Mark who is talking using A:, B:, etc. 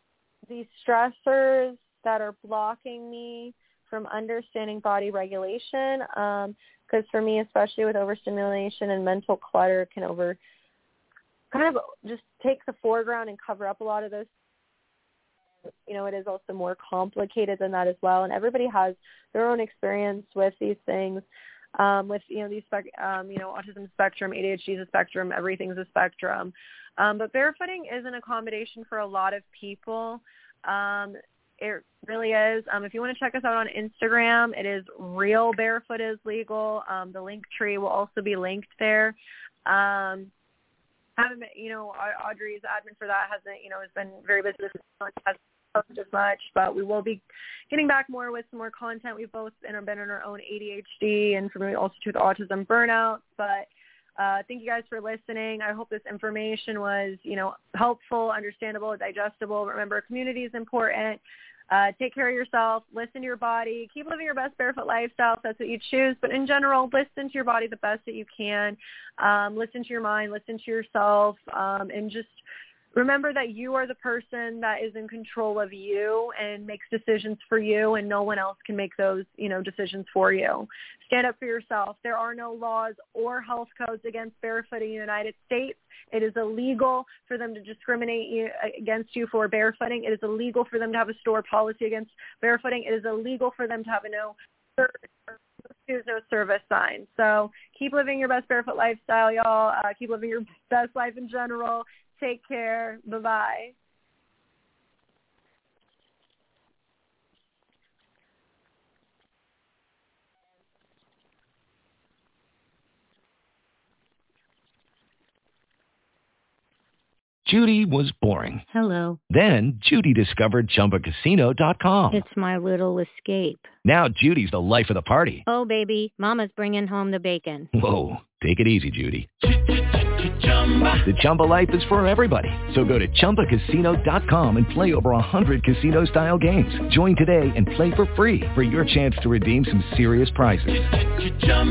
A: these stressors that are blocking me from understanding body regulation. Because um, for me, especially with overstimulation and mental clutter, can over kind of just take the foreground and cover up a lot of those. You know, it is also more complicated than that as well, and everybody has their own experience with these things. Um, with you know these spec- um, you know autism spectrum, ADHD is a spectrum, everything's a spectrum. Um, but barefooting is an accommodation for a lot of people. Um, it really is. Um, if you want to check us out on Instagram, it is real barefoot is legal. Um, the link tree will also be linked there. Um, haven't been, you know, Audrey's admin for that hasn't, you know, has been very busy hasn't posted as much, but we will be getting back more with some more content. We've both been, been in our own ADHD and for me also to the autism burnout, but uh, thank you guys for listening. I hope this information was, you know, helpful, understandable, digestible. Remember, community is important. Uh, take care of yourself. Listen to your body. Keep living your best barefoot lifestyle if that's what you choose. But in general, listen to your body the best that you can. Um, listen to your mind. Listen to yourself, um, and just remember that you are the person that is in control of you and makes decisions for you and no one else can make those you know decisions for you stand up for yourself there are no laws or health codes against barefooting in the united states it is illegal for them to discriminate you, against you for barefooting it is illegal for them to have a store policy against barefooting it is illegal for them to have a no no service sign. So keep living your best barefoot lifestyle, y'all. Uh, keep living your best life in general. Take care. Bye-bye.
B: Judy was boring.
C: Hello.
B: Then Judy discovered ChumbaCasino.com.
C: It's my little escape.
B: Now Judy's the life of the party.
C: Oh, baby, mama's bringing home the bacon.
B: Whoa, take it easy, Judy. The Chumba life is for everybody. So go to ChumbaCasino.com and play over 100 casino-style games. Join today and play for free for your chance to redeem some serious prizes.